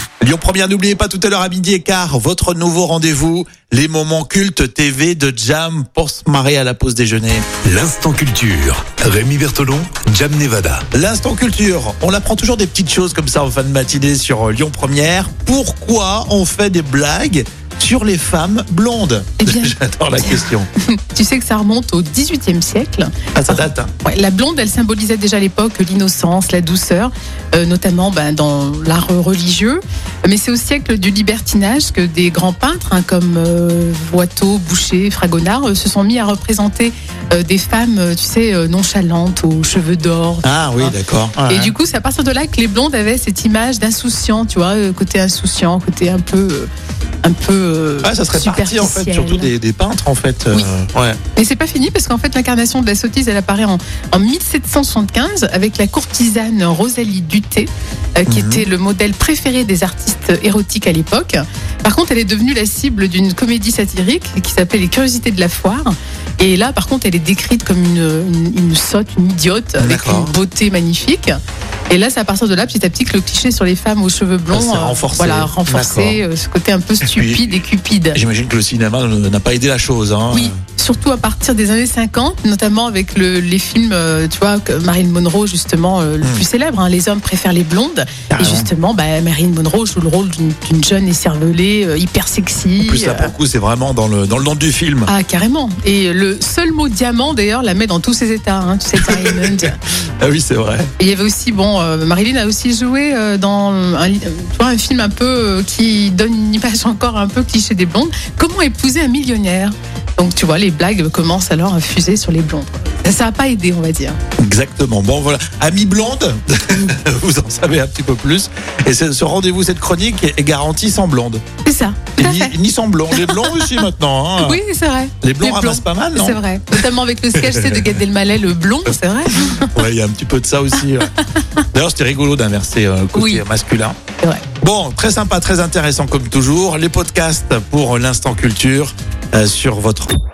Première, n'oubliez pas tout à l'heure à midi et quart, votre nouveau rendez-vous, les moments cultes TV de Jam pour se marrer à la pause déjeuner. L'instant culture. Rémi Bertolon, Jam Nevada. L'instant culture, on apprend toujours des petites choses comme ça en fin de matinée sur Lyon Première. Pourquoi on fait des blagues sur les femmes blondes Eh J'adore la question. Tu sais que ça remonte au XVIIIe siècle. Ah, ça date. hein. Ouais, la blonde, elle symbolisait déjà à l'époque l'innocence, la douceur, euh, notamment ben, dans l'art religieux. Mais c'est au siècle du libertinage que des grands peintres hein, comme euh, Watteau, Boucher, Fragonard euh, se sont mis à représenter euh, des femmes, tu sais, nonchalantes, aux cheveux d'or. Ah oui, d'accord. Et du coup, c'est à partir de là que les blondes avaient cette image d'insouciant, tu vois, côté insouciant, côté un peu, un peu. Ouais, ça serait parti en fait surtout des, des peintres en fait. euh, Oui. ouais. Mais c'est pas fini parce qu'en fait l'incarnation de la sottise elle apparaît en, en 1775 avec la courtisane Rosalie Duté euh, qui Mhm. était le modèle préféré des artistes érotiques à l'époque. Par contre elle est devenue la cible d'une comédie satirique qui s'appelle Les Curiosités de la foire. Et là par contre elle est décrite comme une, une, une sotte, une idiote avec une beauté magnifique. Et là c'est à partir de là petit à petit que le cliché sur les femmes aux cheveux blonds s'est euh, renforcé. voilà renforcé euh, ce côté un peu stupide et cupide. J'imagine que le cinéma n'a pas aidé la chose. Hein. Oui, surtout à partir des années 50, notamment avec le- les films, euh, tu vois, que Marilyn Monroe, justement, le Hmm. plus célèbre, hein, Les hommes préfèrent les blondes. Et justement, bah, Marilyn Monroe joue le rôle d'une jeune écervelée, hyper sexy. En plus là pour le coup c'est vraiment dans le dans le nom du film. ah, carrément. Et le seul mot diamant, d'ailleurs, la met dans tous ses états, hein, tu sais, Diamond. Ah oui c'est vrai. Et il y avait aussi, bon, euh, Marilyn a aussi joué euh, dans un, film un peu euh, qui donne une image encore un peu cliché des blondes. Comment épouser un millionnaire? Donc, tu vois, les blagues commencent alors à fuser sur les blondes. Ça n'a pas aidé, on va dire. Exactement. Bon voilà, Amis blonde, vous en savez un petit peu plus. Et ce rendez-vous, cette chronique est garantie sans blonde. C'est ça, Et tout à ni, fait. ni sans blond. Les blonds aussi maintenant. hein. Oui, c'est vrai. Les blonds Les ramassent pas mal, non C'est vrai. Notamment avec le sketch de Gad Elmaleh, le blond, c'est vrai. Ouais, il y a un petit peu de ça aussi. ouais. D'ailleurs, c'était rigolo d'inverser euh, le côté Oui. masculin. C'est vrai. Bon, très sympa, très intéressant comme toujours. Les podcasts pour l'instant culture euh, sur votre